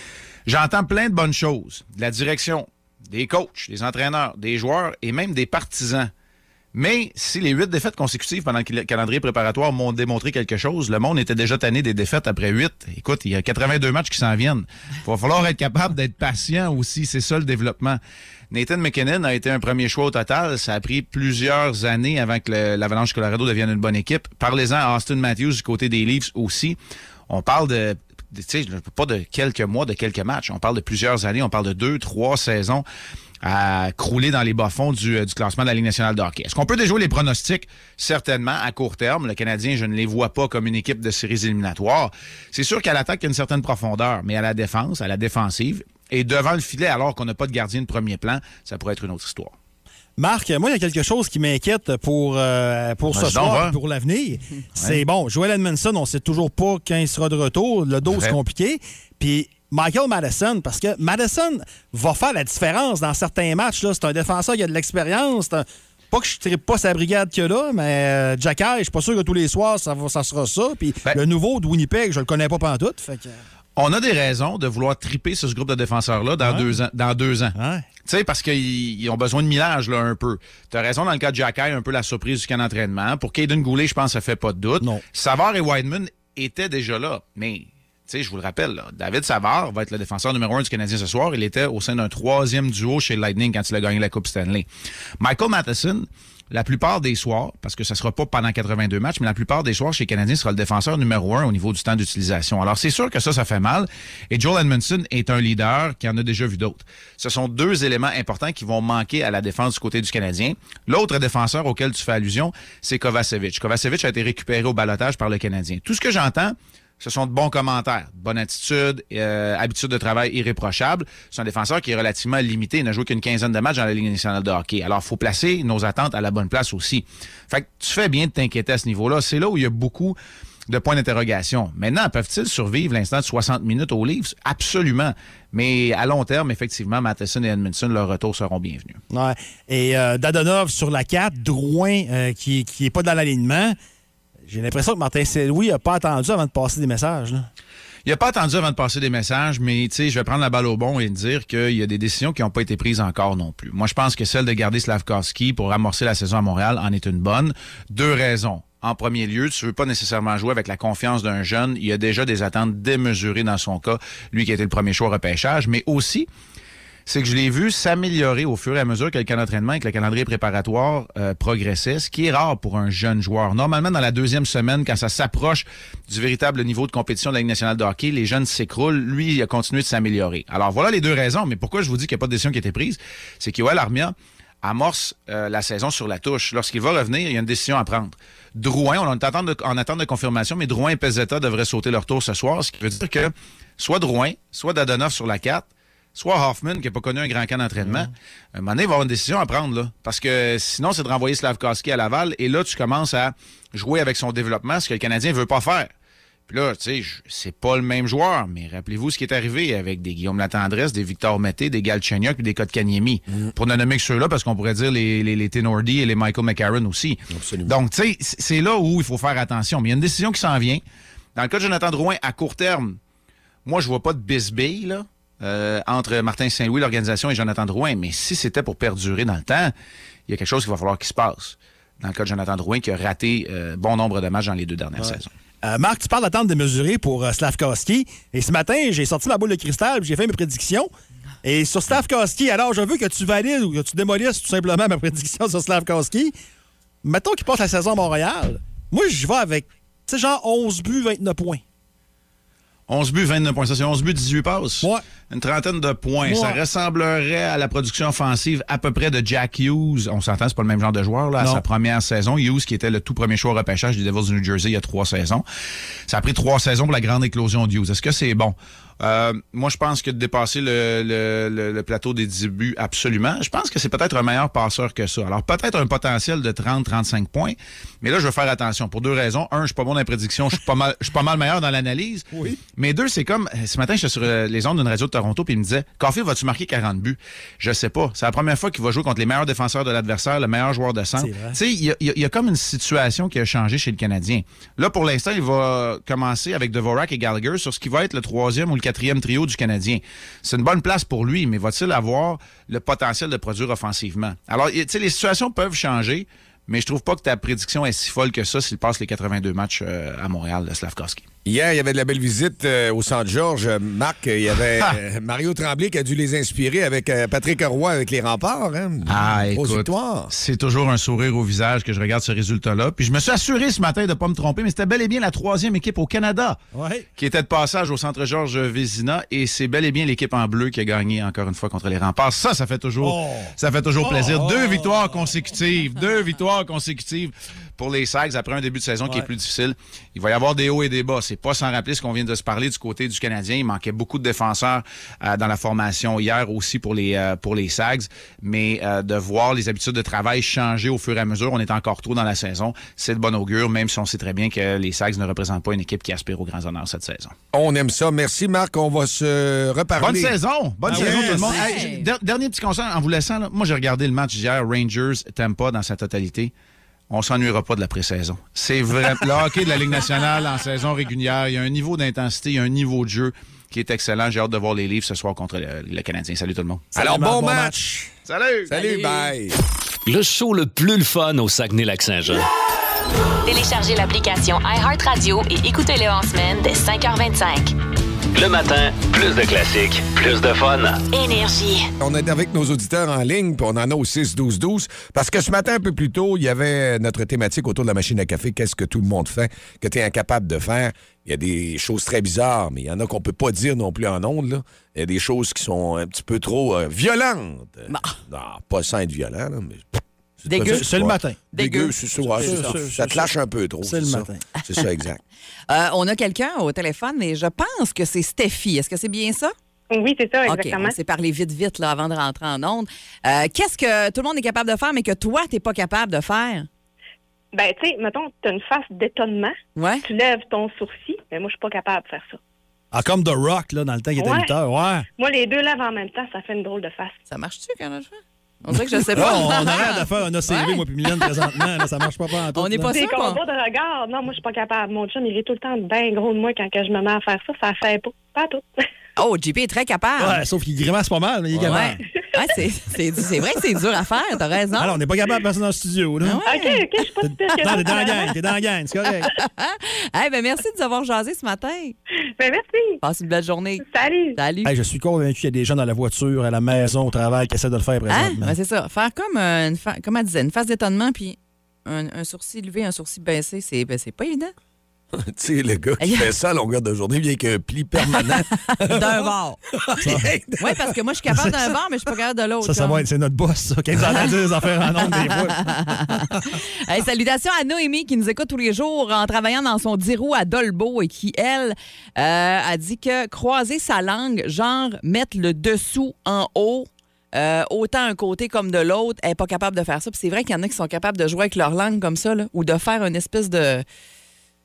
J'entends plein de bonnes choses de la direction, des coachs, des entraîneurs, des joueurs et même des partisans. Mais si les huit défaites consécutives pendant que le calendrier préparatoire m'ont démontré quelque chose, le monde était déjà tanné des défaites après huit. Écoute, il y a 82 matchs qui s'en viennent. Il va falloir être capable d'être patient aussi. C'est ça le développement. Nathan McKinnon a été un premier choix au total. Ça a pris plusieurs années avant que le- l'Avalanche Colorado devienne une bonne équipe. Parlez-en à Austin Matthews du côté des Leafs aussi. On parle de de- tu sais, je- pas de quelques mois, de quelques matchs. On parle de plusieurs années, on parle de deux, trois saisons à crouler dans les bas-fonds du, euh, du classement de la Ligue nationale de hockey. Est-ce qu'on peut déjouer les pronostics? Certainement, à court terme. Le Canadien, je ne les vois pas comme une équipe de séries éliminatoires. C'est sûr qu'à l'attaque, il y a une certaine profondeur, mais à la défense, à la défensive, et devant le filet, alors qu'on n'a pas de gardien de premier plan, ça pourrait être une autre histoire. Marc, moi, il y a quelque chose qui m'inquiète pour, euh, pour Ben, ce dis donc, soir hein. et pour l'avenir. C'est bon, Joel Edmondson, on sait toujours pas quand il sera de retour. Le dos, Vrai. c'est compliqué. Puis Michael Madison, parce que Madison va faire la différence dans certains matchs. là. C'est un défenseur qui a de l'expérience. C'est un- Pas que je ne pas sa brigade qu'il y a là, mais euh, Jack High, je suis pas sûr que tous les soirs, ça, va- ça sera ça. Puis Ben le nouveau de Winnipeg, je le connais pas pantoute. Fait que... On a des raisons de vouloir triper sur ce groupe de défenseurs-là dans Ouais. deux ans. Dans deux ans. Tu sais, parce qu'ils ils ont besoin de millage, là, un peu. T'as raison, dans le cas de Jacky, un peu la surprise du camp d'entraînement. Pour Caden Goulet, je pense que ça fait pas de doute. Savard et Wideman étaient déjà là, mais... Tu sais, je vous le rappelle, là, David Savard va être le défenseur numéro un du Canadien ce soir. Il était au sein d'un troisième duo chez Lightning quand il a gagné la Coupe Stanley. Michael Matheson, la plupart des soirs, parce que ça sera pas pendant 82 matchs, mais la plupart des soirs chez les Canadiens sera le défenseur numéro un au niveau du temps d'utilisation. Alors, c'est sûr que ça, ça fait mal. Et Joel Edmondson est un leader qui en a déjà vu d'autres. Ce sont deux éléments importants qui vont manquer à la défense du côté du Canadien. L'autre défenseur auquel tu fais allusion, c'est Kovacevic. Kovacevic a été récupéré au balotage par le Canadien. Tout ce que j'entends, ce sont de bons commentaires, de bonne attitude, euh, habitude de travail irréprochable. C'est un défenseur qui est relativement limité. Il n'a joué qu'une quinzaine de matchs dans la Ligue nationale de hockey. Alors, il faut placer nos attentes à la bonne place aussi. Fait que tu fais bien de t'inquiéter à ce niveau-là. C'est là où il y a beaucoup de points d'interrogation. Maintenant, peuvent-ils survivre l'instant de 60 minutes aux Leafs? Absolument. Mais à long terme, effectivement, Matheson et Edmondson, leur retour seront bienvenus. Ouais. Et euh, Dadonov sur la 4, Drouin euh, qui n'est qui est pas dans l'alignement. J'ai l'impression que Martin Saint-Louis n'a pas attendu avant de passer des messages. là. Il n'a pas attendu avant de passer des messages, mais tu sais, je vais prendre la balle au bon et dire qu'il y a des décisions qui n'ont pas été prises encore non plus. Moi, je pense que celle de garder Slavkovski pour amorcer la saison à Montréal en est une bonne. Deux raisons. En premier lieu, tu veux pas nécessairement jouer avec la confiance d'un jeune. Il y a déjà des attentes démesurées dans son cas, lui qui a été le premier choix au repêchage, mais aussi, c'est que je l'ai vu s'améliorer au fur et à mesure que le camp d'entraînement et que le calendrier préparatoire euh, progressait, ce qui est rare pour un jeune joueur. Normalement, dans la deuxième semaine, quand ça s'approche du véritable niveau de compétition de la Ligue nationale de hockey, les jeunes s'écroulent. Lui, il a continué de s'améliorer. Alors voilà les deux raisons. Mais pourquoi je vous dis qu'il n'y a pas de décision qui a été prise? C'est qu'Yoel Armia amorce euh, la saison sur la touche. Lorsqu'il va revenir, il y a une décision à prendre. Drouin, on est en attente de, en attente de confirmation, mais Drouin et Pezzetta devraient sauter leur tour ce soir, ce qui veut dire que soit Drouin, soit Dadonov sur la 4, soit Hoffman, qui n'a pas connu un grand camp d'entraînement, à un moment donné, il va avoir une décision à prendre. Là, parce que sinon, c'est de renvoyer Slavkovski à Laval, et là, tu commences à jouer avec son développement, ce que le Canadien ne veut pas faire. Puis là, tu sais, je- c'est pas le même joueur, mais rappelez-vous ce qui est arrivé avec des Guillaume Latendresse, des Victor Mété, des Galchenyuk puis des Kotkaniemi. Pour ne nommer que ceux-là, parce qu'on pourrait dire les, les, les Tenordi et les Michael McCarron aussi. Donc, tu sais, c- c'est là où il faut faire attention. Mais il y a une décision qui s'en vient. Dans le cas de Jonathan Drouin, à court terme, moi, je vois pas de bisbille là, euh, entre Martin Saint-Louis, l'organisation, et Jonathan Drouin. Mais si c'était pour perdurer dans le temps, il y a quelque chose qu'il va falloir qu'il se passe. Dans le cas de Jonathan Drouin, qui a raté euh, bon nombre de matchs dans les deux dernières saisons. Euh, Marc, tu parles d'attente démesurée pour euh, Slavkovski. Et ce matin, j'ai sorti ma boule de cristal puis j'ai fait mes prédictions. Et sur Slavkowski, alors je veux que tu valides ou que tu démolisses tout simplement ma prédiction sur Slavkowski. Mettons qu'il passe la saison à Montréal. Moi, je vais avec, tu sais, genre 11 buts, 29 points. 11 buts, 29 points. Ça, c'est 11 buts, 18 passes. Une trentaine de points. Ouais. Ça ressemblerait à la production offensive à peu près de Jack Hughes. On s'entend, c'est pas le même genre de joueur, là, à Non. sa première saison. Hughes, qui était le tout premier choix au repêchage des Devils du New Jersey il y a trois saisons. Ça a pris trois saisons pour la grande éclosion de Hughes. Est-ce que c'est bon? Euh, moi, je pense que de dépasser le, le- le- le plateau des 10 buts, absolument. Je pense que c'est peut-être un meilleur passeur que ça. Alors, peut-être un potentiel de 30-35 points. Mais là, je veux faire attention pour deux raisons. Un, je suis pas bon dans la prédiction. Je suis pas mal, je suis pas mal meilleur dans l'analyse. Oui. Mais deux, c'est comme euh, ce matin, j'étais sur euh, les ondes d'une radio de Toronto, puis il me disait Caulfield, vas-tu marquer 40 buts Je sais pas. C'est la première fois qu'il va jouer contre les meilleurs défenseurs de l'adversaire, le meilleur joueur de centre. C'est vrai. Tu sais, il y, a- il y a- il y a comme une situation qui a changé chez le Canadien. Là, pour l'instant, il va commencer avec Devorak et Gallagher sur ce qui va être le troisième ou le quatrième trio du Canadien. C'est une bonne place pour lui, mais va-t-il avoir le potentiel de produire offensivement Alors, il- tu sais, les situations peuvent changer. Mais je trouve pas que ta prédiction est si folle que ça s'il passe les 82 matchs euh, à Montréal de Slavkovski. Hier, il y avait de la belle visite euh, au Centre-Georges. Euh, Marc, il y avait Ah! euh, Mario Tremblay qui a dû les inspirer avec euh, Patrick Roy avec les remparts. hein. Ah, Grosse écoute, victoire. c'est toujours un sourire au visage que je regarde ce résultat-là. Puis je me suis assuré ce matin de ne pas me tromper, mais c'était bel et bien la troisième équipe au Canada qui était de passage au centre Georges Vézina. Et c'est bel et bien l'équipe en bleu qui a gagné encore une fois contre les remparts. Ça, ça fait toujours, Oh. ça fait toujours plaisir. Oh. Deux victoires consécutives. deux victoires consécutives pour les Sags après un début de saison qui est Ouais. plus difficile. Il va y avoir des hauts et des bas. C'est pas sans rappeler ce qu'on vient de se parler du côté du Canadien. Il manquait beaucoup de défenseurs euh, dans la formation hier aussi pour les, euh, pour les Sags. Mais euh, de voir les habitudes de travail changer au fur et à mesure, on est encore trop dans la saison. C'est de bon augure, même si on sait très bien que les Sags ne représentent pas une équipe qui aspire aux grands honneurs cette saison. On aime ça. Merci, Marc. On va se reparler. Bonne saison! Bonne Ah saison, oui, tout le monde. merci. Hey, je- der- dernier petit conseil en vous laissant. là. Moi, j'ai regardé le match hier, Rangers-Tampa dans sa totalité. On s'ennuiera pas de la pré-saison. C'est vrai. le hockey de la Ligue nationale en saison régulière, il y a un niveau d'intensité, il y a un niveau de jeu qui est excellent. J'ai hâte de voir les livres ce soir contre le, le Canadien. Salut tout le monde. Alors, bon, match. match. Salut! Salut, bye! Le show le plus le fun au Saguenay-Lac-Saint-Jean. Téléchargez l'application iHeartRadio et écoutez-le en semaine dès 5h25. Le matin, plus de classiques, plus de fun. Énergie. On est avec nos auditeurs en ligne, puis on en a au 6-12-12. Parce que ce matin, un peu plus tôt, il y avait notre thématique autour de la machine à café. Qu'est-ce que tout le monde fait, que tu es incapable de faire? Il y a des choses très bizarres, mais il y en a qu'on peut pas dire non plus en ondes. là. Il y a des choses qui sont un petit peu trop euh, violentes. Non, pas sans être violent, là, mais... c'est Dégueu. pas ça, C'est le ouais. matin. Dégueu, Dégueu. c'est ça, ouais, C'est c'est ça, ça. c'est Ça te lâche un peu trop. C'est le ça. matin. C'est ça, exact. Euh, on a quelqu'un au téléphone, mais je pense que c'est Stéphie. Est-ce que c'est bien ça? Oui, c'est ça, OK, exactement. on s'est parlé vite, vite, là, avant de rentrer en onde. Euh, Qu'est-ce que tout le monde est capable de faire, mais que toi, t'es pas capable de faire? Ben, tu sais, mettons, tu as une face d'étonnement. Ouais. Tu lèves ton sourcil, mais moi, je suis pas capable de faire ça. Ah, comme The Rock, là, dans le temps qu'il était Ouais. lutteur. Ouais. Moi, les deux lèvres en même temps, ça fait une drôle de face. Ça marche-tu quand on le fait? On dirait que je sais Ah, pas. Là, on, on arrête de faire un ACV, moi, puis Mylène, présentement. Là, ça marche pas, pas en tout. On n'est pas là. Des combats de regard. Non, moi, je suis pas capable. Mon chum, il est tout le temps bien gros de moi quand que je me mets à faire ça. Ça fait pas. Pas tout. Oh, JP est très capable. Ouais, sauf qu'il grimace pas mal, mais il est Ouais. capable. Ouais, c'est- c'est du- c'est vrai que c'est dur à faire, t'as raison. Ah Alors, on n'est pas capable de passer dans le studio, là. OK, OK, je suis pas tout à fait Non, t'es dans la capable. gang, t'es dans la gang, c'est correct. Eh ben, merci de nous avoir jasé ce matin. Ben, merci. Passe une belle journée. Salut. Salut. Hey, je suis convaincu qu'il y a des gens dans la voiture, à la maison, au travail, qui essaient de le faire Hein? présentement. Ben, c'est ça. Faire comme euh, une fa- comme elle disait, une face d'étonnement puis un, un sourcil levé, un sourcil baissé, c'est ben, c'est pas évident. tu sais, le gars qui fait ça à longueur de journée, il vient avec un pli permanent. D'un Ah. bord. oui, parce que moi, je suis capable d'un bord, mais je suis pas capable de l'autre. ça, ça va hein. être, c'est notre boss, ça, qui nous en a dit des affaires en nombre des Ah, fois. Hey, salutations à Noémie qui nous écoute tous les jours en travaillant dans son 10 roues à Dolbeau et qui, elle, euh, a dit que croiser sa langue, genre mettre le dessous en haut, euh, autant un côté comme de l'autre, elle n'est pas capable de faire ça. Puis c'est vrai qu'il y en a qui sont capables de jouer avec leur langue comme ça, là, ou de faire une espèce de.